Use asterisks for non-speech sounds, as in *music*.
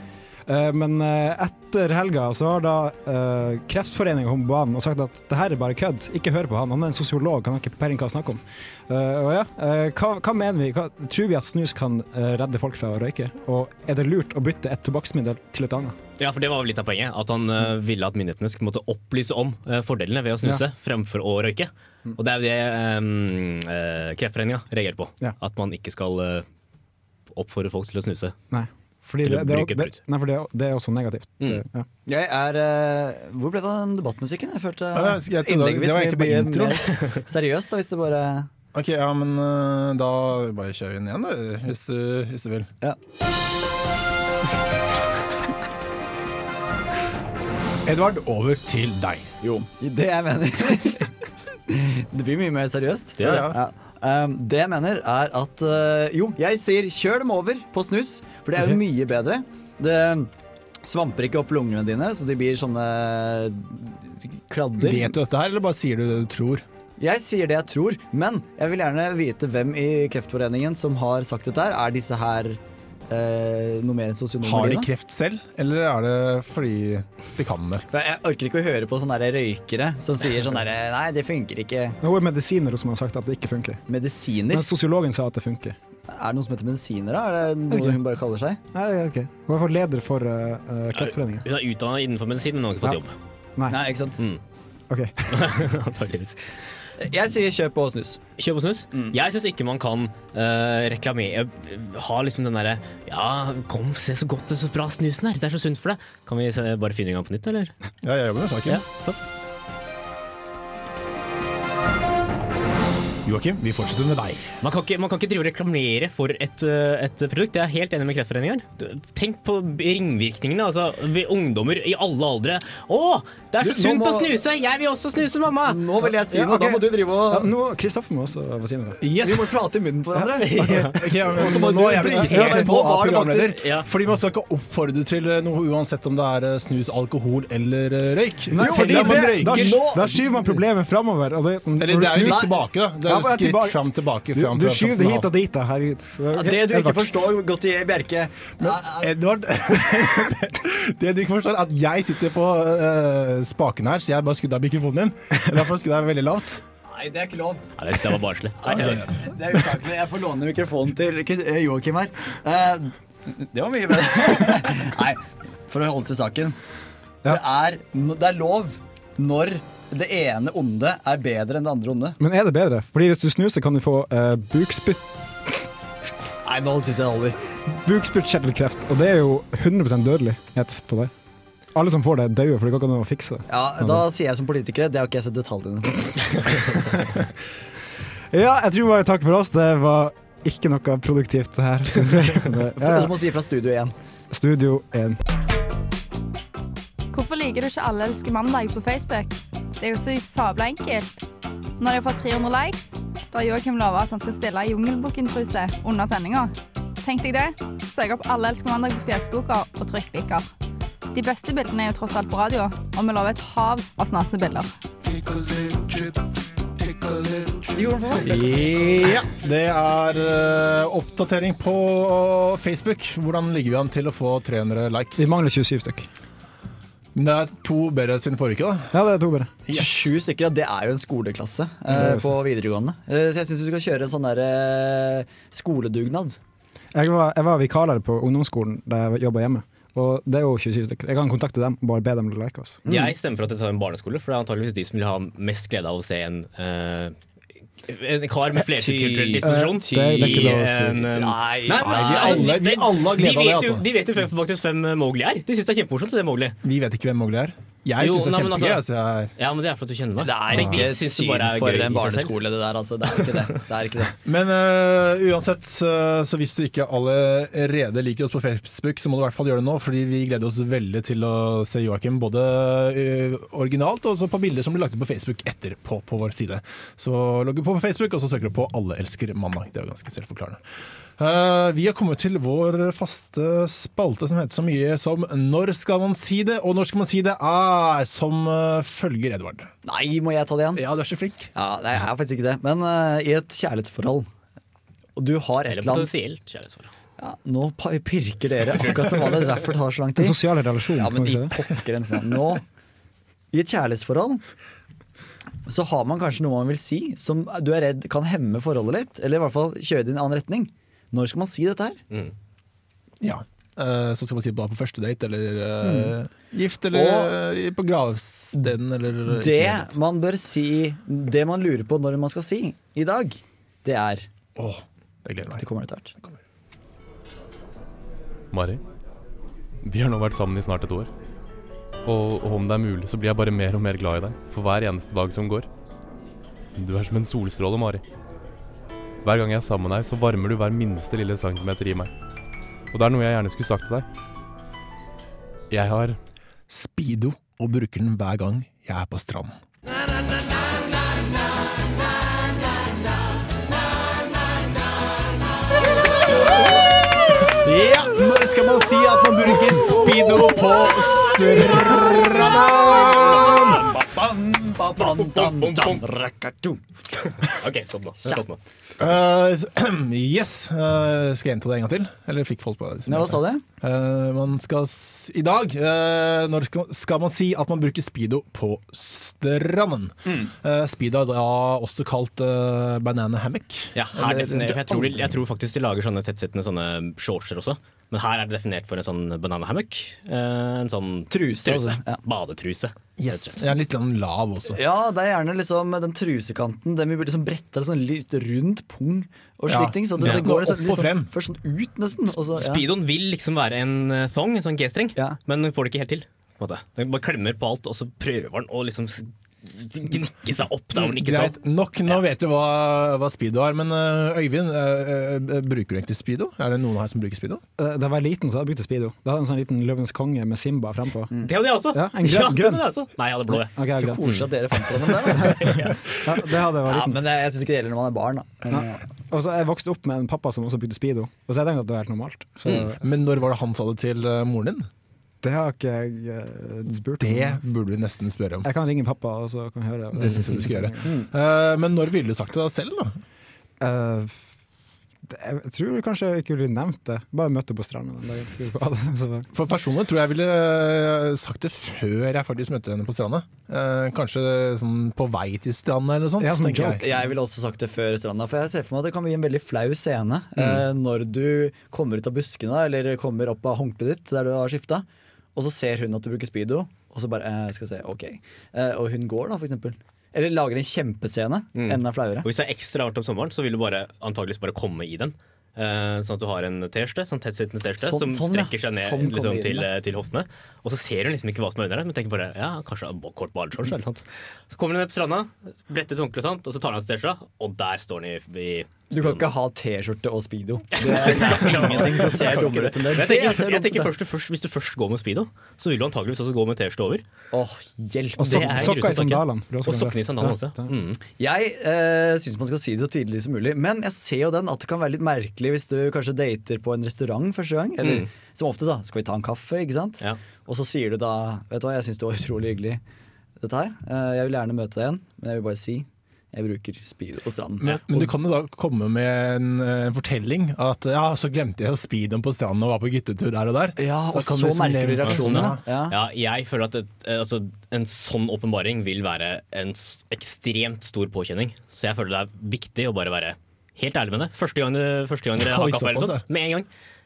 Eh, Men eh, etter helga så har da uh, Kreftforeningen kommet på banen og sagt at det her er bare kødd. Ikke hør på han. Han er en sosiolog, han har ikke peiling hva han snakker om. Eh, og ja, eh, hva, hva mener vi? Hva, tror vi at snus kan eh, redde folk fra å røyke? Og er det lurt å bytte et tobakksmiddel til et annet? Ja, for Det var vel litt av poenget. At han eh, ville at myndighetene skulle måtte opplyse om eh, fordelene ved å snuse fremfor å røyke. Og det er jo det um, Kreftforeninga reagerer på. Ja. At man ikke skal eh, oppfordre folk til å snuse. Nei. Fordi Til det, å det, bruke det, nei, for det, det er også negativt. Mm. Ja. Jeg er uh, Hvor ble det av den debattmusikken? Jeg følte jeg- jeg innlegget det var egentlig bare intro. *laughs* seriøst, da, hvis det bare Ok, ja, men uh, da bare kjør inn igjen, da, hvis du, hvis du vil. Ja. *laughs* Edvard, over til deg. Jo, det jeg mener *laughs* Det blir mye mer seriøst. Ja, ja. Ja. Um, det jeg mener, er at uh, Jo, jeg sier kjør dem over på snus, for det er jo mye bedre. Det svamper ikke opp lungene dine, så de blir sånne kladder. Vet du dette her, eller bare sier du det du tror? Jeg sier det jeg tror, men jeg vil gjerne vite hvem i Kreftforeningen som har sagt dette her. Er disse her eh, noe mer enn sosionomer? Har de kreft selv, eller er det fordi de kan det? Jeg orker ikke å høre på sånne røykere som sier sånn derre Nei, det funker ikke. Det er medisinere som har sagt at det ikke funker. Medisiner? Men sosiologen sa at det funker. Er det noe som heter medisiner, da? Er det noe okay. hun bare kaller seg? Nei, det ok. Hun er for leder for uh, Kreftforeningen. Hun er utdanna innenfor medisin, men hun har ikke fått Ja. jobb. Nei. Nei, ikke sant? Mm. Ok. *laughs* Antageligvis. Jeg sier kjøp og snus. Kjøp og snus. Mm. Jeg syns ikke man kan uh, reklamere Ha liksom den derre Ja, kom, se så godt og så bra snusen er. Det er så sunt for deg. Kan vi se, bare finne en gang på nytt, eller? Ja, jeg jobber med saken. Ja, flott. Joakim, vi fortsetter med deg. Man kan, ikke, man kan ikke drive og reklamere for et, eh, et produkt. Jeg er helt enig med Kreftforeningen. Tenk på ringvirkningene. Altså, vi ungdommer i alle aldre. Å, det er så Du, sunt må- å snuse! Jeg vil også snuse, mamma! Nå vil jeg si Ja, noe, da må du drive Ja, og nå, Kristoffer må også få si noe. Yes! Vi må prate i munnen på hverandre. Ok, *laughs* ja, men må nå er bringe helt på av det programleder. faktisk- Ja. Fordi man skal ikke oppfordre til eh, noe uansett om det er eh, snus, alkohol eller røyk. Nei, Selv fordi om man det, da, da skyver man problemet framover. Og det, som, Eller det er jo litt snuser- tilbake, da. Jo skritt tilbake. fram, tilbake. Du, du skyver det hit og dit, da. Herregud. Ja, det du ikke forstår, Gautier Bjerke Edvard, *laughs* det du ikke forstår, er at jeg sitter på uh, spaken her, så jeg bare skrudde av mikrofonen din. Derfor skrudde jeg veldig lavt. Nei, det er ikke lov. Ja, det var barnslig. Jeg- Det er usaklig. Jeg får låne mikrofonen til eh, Joakim her. Uh, Det var mye bedre. *laughs* Nei, for å holde til saken. Ja. Det, er, det er lov når det ene onde er bedre enn det andre onde. Men er det bedre? Fordi hvis du snuser, kan du få uh, bukspytt Nei, nå syns jeg det holder. bukspyttkjertelkreft, og det er jo 100% dødelighet på det. Alle som får det, dauer, for det går ikke an å fikse det. Ja, Da sier jeg som politiker, det har ikke jeg sett detaljene på. *laughs* Ja, jeg tror bare takk for oss. Det var ikke noe produktivt her, syns jeg. *laughs* Det- Ja, Du må si fra studio 1. Studio 1. Hvorfor liker du ikke Alle elsker mandag på Facebook? Det er jo så sabla enkelt. Når de har fått 300 likes, da har Joakim lova at han skal stille Jungelbukken-truse under sendinga. Tenk deg det. Søk opp Alle elsker mandag på Facebooka og trykk liker. De beste bildene er jo tross alt på radio, og vi lover et hav av snaste bilder. Ja, det er eh, oppdatering på Facebook. Hvordan ligger vi an til å få 300 likes? Vi mangler 27 stykk. Men det er to bedre siden forrige uke, da. Ja, det er to bedre. 27 stykker, ja, det er jo en skoleklasse eh, på videregående. Eh, så jeg syns du skal kjøre en sånn der eh, skoledugnad. Jeg var, jeg var vikarlærer på ungdomsskolen da jeg jobba hjemme. Og det er jo 27 stykker. Jeg kan kontakte dem og bare be dem like oss. Jeg stemmer for at jeg tar en barneskole, for det er antageligvis de som vil ha mest glede av å se en eh, en kar med flerkulturell disposisjon Eh, det er ikke lov å si. en, Nei, Nei, Nei, Nei, vi alle, vi alle har de glede av det, altså. de vet jo faktisk hvem Mowgli er. De syns det er kjempemorsomt. så det Mowgli. Vi vet ikke hvem Mowgli er. Jeg syns det er kjempegøy. altså- Altså, jeg Ja, men det er for at du kjenner meg. Det er de ikke et syn er for en barneskole, det der. Altså. Det er ikke det. det, er ikke det. *laughs* Men uh, uansett, så, hvis du ikke allerede liker oss på Facebook, så må du i hvert fall gjøre det nå, fordi vi gleder oss veldig til å se Joakim både øh, originalt og også på bilder som blir lagt ut på Facebook etterpå på vår side. Så logg på på Facebook, og så søker du på Alle elsker mandag. Det er jo ganske selvforklarende. Eh, vi har kommet til vår faste spalte som heter så mye som Når skal man si det? Og når skal man si det er som uh, følger Edvard. Nei, må jeg ta det igjen? Ja, du er så flink. Ja, nei, jeg er faktisk ikke det. Men uh, i et kjærlighetsforhold, og du har et Eller eller annet potensielt kjærlighetsforhold. ja, Nå pirker dere akkurat som vanlig, det har så lang En Den sosiale relasjon, Ja, men i pokkerens navn. Nå, i et kjærlighetsforhold, så har man kanskje noe man vil si som du er redd kan hemme forholdet litt, eller i hvert fall kjøre det i en annen retning. Når skal man si dette her? Ja. Uh, så skal man si det på første date, eller eh, gift, eller eh, på gravsteden, eller Det man bør si, det man lurer på når man skal si i dag, det er Åh, det gleder meg Det kommer etter hvert. Mari, vi har nå vært sammen i snart et år. Og, og om det er mulig, så blir jeg bare mer og mer glad i deg for hver eneste dag som går. Du er som en solstråle, Mari. Hver gang jeg er sammen med deg, så varmer du hver minste lille centimeter i meg. Og det er noe jeg gjerne skulle sagt til deg. Jeg har Speedo, og bruker den hver gang jeg er på stranden. Ja, når skal man si at man bruker speedo på stranden? OK, stopp nå. Stopp nå. Eh, *clears throat* yes, Uh, skal jeg gjenta det en gang til? Eller fikk folk på det? Ja, hva sa du? Eh, man skal I dag uh, når skal, skal man si at man bruker speedo på stranden. Eh, speedo er da også kalt banana hammock. Ja, her Eller- jeg, tror, de- jeg tror faktisk de lager sånne tettsittende sånne shortser også. Men her er det definert for en sånn banana hammock. Eh, en sånn Truse, truse. Ja. Badetruse. Yes. Ja, litt lav også. Ja, det er gjerne liksom den trusekanten. Den vi liksom bretter sånn litt rundt pung og Ja, slik ting. Så det, ja. det går liksom, liksom, først sånn ut, nesten. Og så, ja. Speedoen vil liksom være en eh, thong, en sånn G-streng, Ja. men den får det ikke helt til. Den bare klemmer på alt, og så prøver den å liksom gnikke seg opp da. ikke Greit nok, nå vet du hva, hva speedo er. Men øh, Øyvind, øh, øh, bruker du egentlig speedo? Er det noen her som bruker speedo? Eh, Da jeg var liten, så hadde jeg brukt speedo. Da hadde jeg en sånn liten Løvens konge med Simba frempå. Det hadde jeg også. Ja, en grønn- det grønn. også. Nei, jeg hadde blå. Okay, Så koselig at dere fant på den der. *laughs* Ja, det hadde jeg var Ja, liten. men det, jeg syns ikke det gjelder når man er barn. Da. Men, Ja. Og så Jeg vokste opp med en pappa som også brukte speedo, og så jeg tenkte at det var helt normalt. Så Men når var det han sa det til moren din? Det har ikke jeg eh, spurt om. Det burde du nesten spørre om. Jeg kan ringe pappa, og så kan vi høre. Det syns jeg du skal gjøre. Eh, men når ville du sagt det selv, da? Uh, det- jeg tror kanskje jeg ikke ville nevnt det. Bare møtte på stranda den dagen. Det. For personlig tror jeg ville sagt det før jeg faktisk møtte henne på stranda. Eh, kanskje sånn på vei til stranda eller noe sånt. Ja, tenker jeg. Jeg ville også sagt det før stranda, for jeg ser for meg at det kan bli en veldig flau scene eh, når du kommer ut av buskene eller kommer opp av håndkleet ditt der du har skifta, og så ser hun at du bruker speedo, og så bare eh, skal se, ok. Eh, og hun går, da, for eksempel. Eller lager en kjempescene. Enda flauere. Og hvis det er ekstra varmt om sommeren, så vil du bare antageligvis bare komme i den. Eh, sånn at du har en T-skjorte, sånn tettsittende T-skjorte Sånn- som sånn, strekker seg ned Sånn liksom, til, eh, til hoftene. Og så ser hun liksom ikke hva som er under der, men tenker bare ja, kanskje kort badeshorts. Så kommer hun ned på stranda, bretter et håndkle og så tar hun av seg T-skjorta, og der står hun i, i Du kan ikke ha T-skjorte og speedo. *laughs* Det er ingenting som ser dummere ut enn det. Jeg tenker, jeg tenker først, først, Hvis du først går med speedo, så vil du antakeligvis også gå med T-skjorte over. Åh, hjelp. og er sokker i sandalene. også Og sokkene i sandalene også. Ja, Mm. Jeg uh, syns man skal si det så tidlig som mulig, men jeg ser jo den at det kan være litt merkelig hvis du kanskje dater på en restaurant første gang. Eller Mm. som ofte, da. Skal vi ta en kaffe, ikke sant? Ja. Og så sier du da Vet du hva, jeg syns det var utrolig hyggelig, dette her. Uh, jeg vil gjerne møte deg igjen, men jeg vil bare si jeg bruker speedo på stranden. Men, men du kan jo da komme med en, en fortelling at ja, så glemte jeg speedoen på stranden og var på guttetur der og der. Ja, og kan så du liksom merker du reaksjonen reaksjonene. Ja. Ja. Jeg føler at et, eh, altså, en sånn åpenbaring vil være en ekstremt stor påkjenning. Så jeg føler det er viktig å bare være helt ærlig med det. Første gang, første gang dere har kaffe, eller sånt, med en gang.